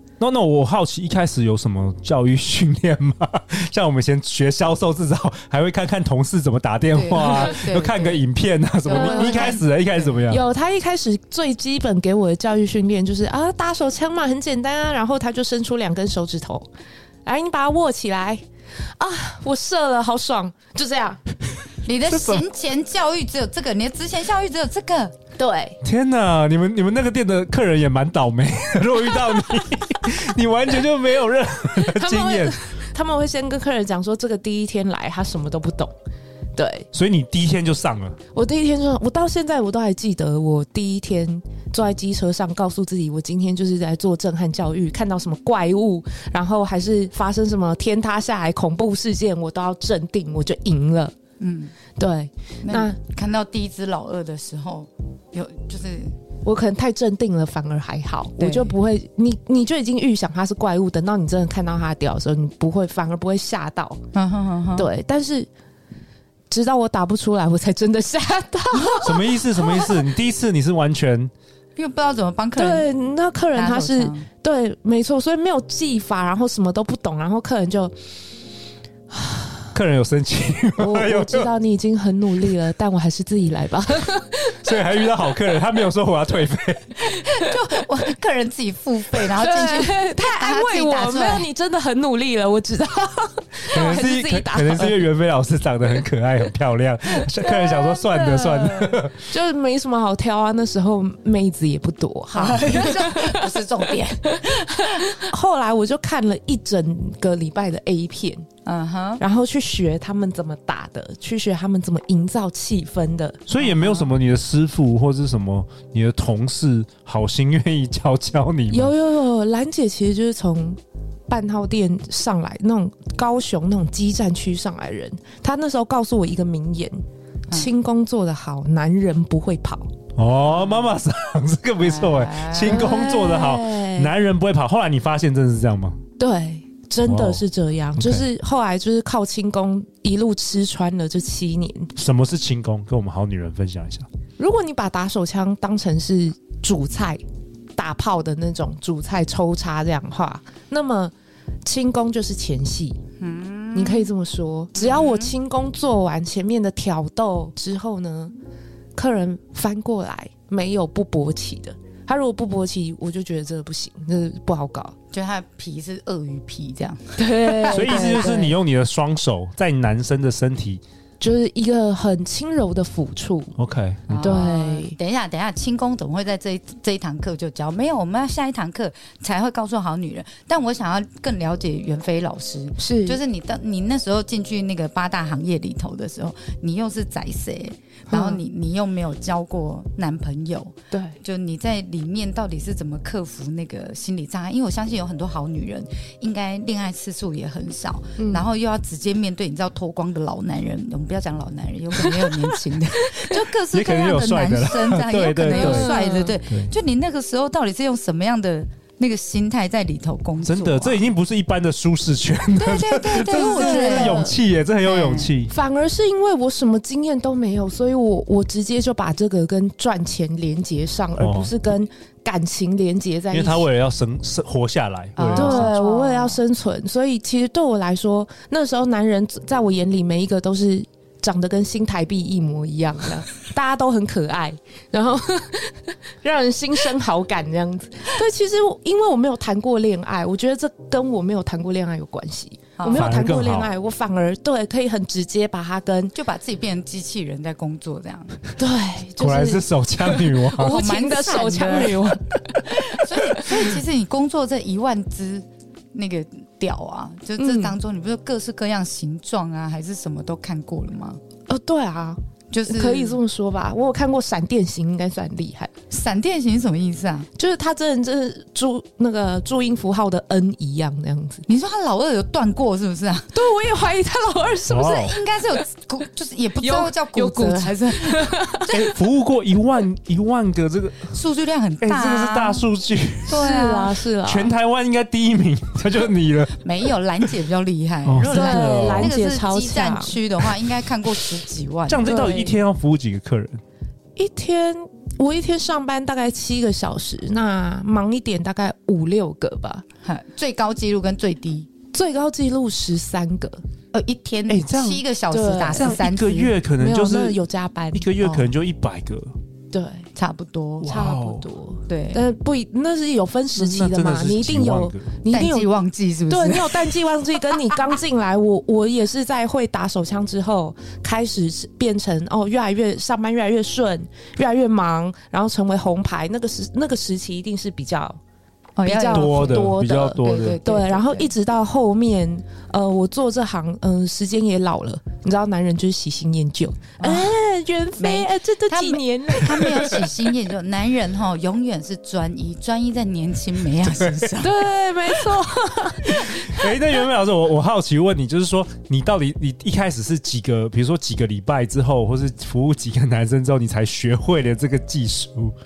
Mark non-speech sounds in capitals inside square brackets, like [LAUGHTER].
No No，我好奇一开始有什么教育训练吗？ [LAUGHS] 像我们以前学销售，至少还会看看同事怎么打电话、啊对，对又看个对影片啊什么。有你你一开始啊一开始怎么样？有他一开始最基本给我的教育训练就是啊，打手枪嘛，很简单啊，然后他就伸出两根手指头，来，你把它握起来。啊！我射了，好爽，就这样。你的这种行前教育只有这个，你的职前教育只有这个，对，天哪，你们你们那个店的客人也蛮倒霉的。 [LAUGHS] 如果遇到你，你完全就没有任何他们经验会，他们会先跟客人讲说，这个第一天来他什么都不懂。对，所以你第一天就上了。我第一天就，我到现在我都还记得，我第一天坐在机车上，告诉自己，我今天就是来做震撼教育，看到什么怪物，然后还是发生什么天塌下来恐怖事件，我都要镇定，我就赢了。嗯，对那那看到第一只老二的时候，有就是我可能太镇定了，反而还好，对我就不会，你你就已经预想它是怪物，等到你真的看到它掉的时候，你不会，反而不会吓到。嗯对，但是直到我打不出来，我才真的吓到。什么意思？什么意思？你第一次你是完全因为不知道怎么帮客人对，那客人打手他 [LAUGHS] 是枪对，没错，所以没有技法，然后什么都不懂，然后客 [LAUGHS] 人就客人有生气， [LAUGHS] 我我知道你已经很努力了，但我还是自己来吧。所以还遇到好客人，他没有说我要退费。我客人自己付费，然后进去， [LAUGHS] 对，他安慰把它自己打出我，没来有，你真的很努力了，我知道。可能 [LAUGHS] 还是是自己可打可能是因为袁飞老师长得很可爱、很漂亮，客人想说算了算了，了，就是没什么好挑啊，那时候妹子也不多。好，这不是重点。后来我就看了一整个礼拜的 A 片，嗯哼，然后去学他们怎么打的，去学他们怎么营造气氛的。所以也没有什么你的师傅或是什么你的同事好心愿意教教你吗有有有，兰姐其实就是从半套店上来，那种高雄那种基站区上来的人。她那时候告诉我一个名言：轻功做得好，男人不会跑。哦，妈妈桑这个没错哎，哎轻功做得好，哎男人不会跑。后来你发现真的是这样吗？对，真哇哦的是这样。 OK 就是后来就是靠轻功一路吃穿了这七年。什么是轻功？跟我们好女人分享一下。如果你把打手枪当成是主菜、打炮的那种主菜抽插这样的话，那么轻功就是前戏。嗯，你可以这么说。只要我轻功做完前面的挑逗之后呢，客人翻过来没有不勃起的，他如果不勃起，我就觉得这个不行，这不好搞。觉得他的皮是鳄鱼皮这样，对，哎所以意思就是对你用你的双手在男生的身体 [LAUGHS] 哎就是一个很轻柔的抚触， ，OK，对哦等一下，等一下，轻功怎么会在这一这一堂课就教？没有，我们要下一堂课才会告诉好女人。但我想要更了解袁飞老师，是就是你当你那时候进去那个八大行业里头的时候，你又是宰谁？然后你你又没有交过男朋友，对就你在里面到底是怎么克服那个心理障碍？因为我相信有很多好女人，应该恋爱次数也很少，然后又要直接面对你知道脱光的老男人，我们不要讲老男人，有可能也有年轻 [LAUGHS] 的，就各式各样也可能有的帅男的啦生这样，也有可能有对对对帅的，对对，就你那个时候到底是用什么样的那个心态在里头工作啊、真的，这已经不是一般的舒适圈了，对对 [LAUGHS] 对这对，是我这觉是得勇气耶，这很有勇气。反而是因为我什么经验都没有，所以我我直接就把这个跟赚钱连接上，而不是跟感情连接在哎因一为起。他为了要生生活下来，为啊了对要生没错我为了要生存，所以其实对我来说，那时候男人在我眼里每一个都是长得跟新台币一模一样的， [LAUGHS] 大家都很可爱，然后 [LAUGHS] 让人心生好感这样子。对，其实我因为我没有谈过恋爱，我觉得这跟我没有谈过恋爱有关系。好我没有谈过反而更恋好爱，我反而对可以很直接把它跟就把自己变成机器人在工作这样。对，就果然是手枪女王，无情的手枪女王。所以，所以其实你工作这一万只那个屌啊，就这当中，你不是各式各样形状啊，还是什么都看过了吗？哦，对啊，就是可以这么说吧。我有看过闪电型，应该算厉害，闪电型是什么意思啊？就是他真的就是注那个注音符号的 N 一样那样子。你说他老二有断过是不是啊？对，我也怀疑他老二是不哇是？哦！应该是有骨，就是也不知有道叫骨有骨折折还是哎，服务过一万一万个这个，数据量很哎，大、啊，这个是大数 [LAUGHS] 据，对是啊，啊，是啊，全台湾应该第一名，这就是你 [LAUGHS] 了。没有兰姐比较厉害，哦如果真的哦那兰个姐是超基站强区的话，应该看过十几万这。样子到底一天要服务几个客人？一天。我一天上班大概七个小时，那忙一点大概五六个吧，哼最高纪录跟最低，最高记录十三个，呃，一天哎这样七个小时对打这十这样三一个月可没能有就那是有加班哦一，个月可能就一百个，对，差不多，哇差哦不多。对，但不一那是有分时期那真嘛，是你一几定万有个， [LAUGHS] 你一淡定有季旺季是不对是你？有淡季旺季，跟你刚进来，我我也是在会打手枪之后，开始是变成哦，越来越上班越来越顺，越来越忙，然后成为红牌。那个时那个时期一定是比较哦要比较多的多的比较多对对，的对，然后一直到后面，呃，我做这行，嗯、时间也老了，你知道，男人就是喜新厌旧，哎、袁飞，没哎、这都他几没年了，他没有喜新厌旧，男人 [LAUGHS] 哈永远是专一，专一在年轻美亚身上。对，没错，哎，那袁美老师，我我好奇问你，就是说你到底你一开始是几个，比如说几个礼拜之后，或是服务几个男生之后，你才学会了这个技术？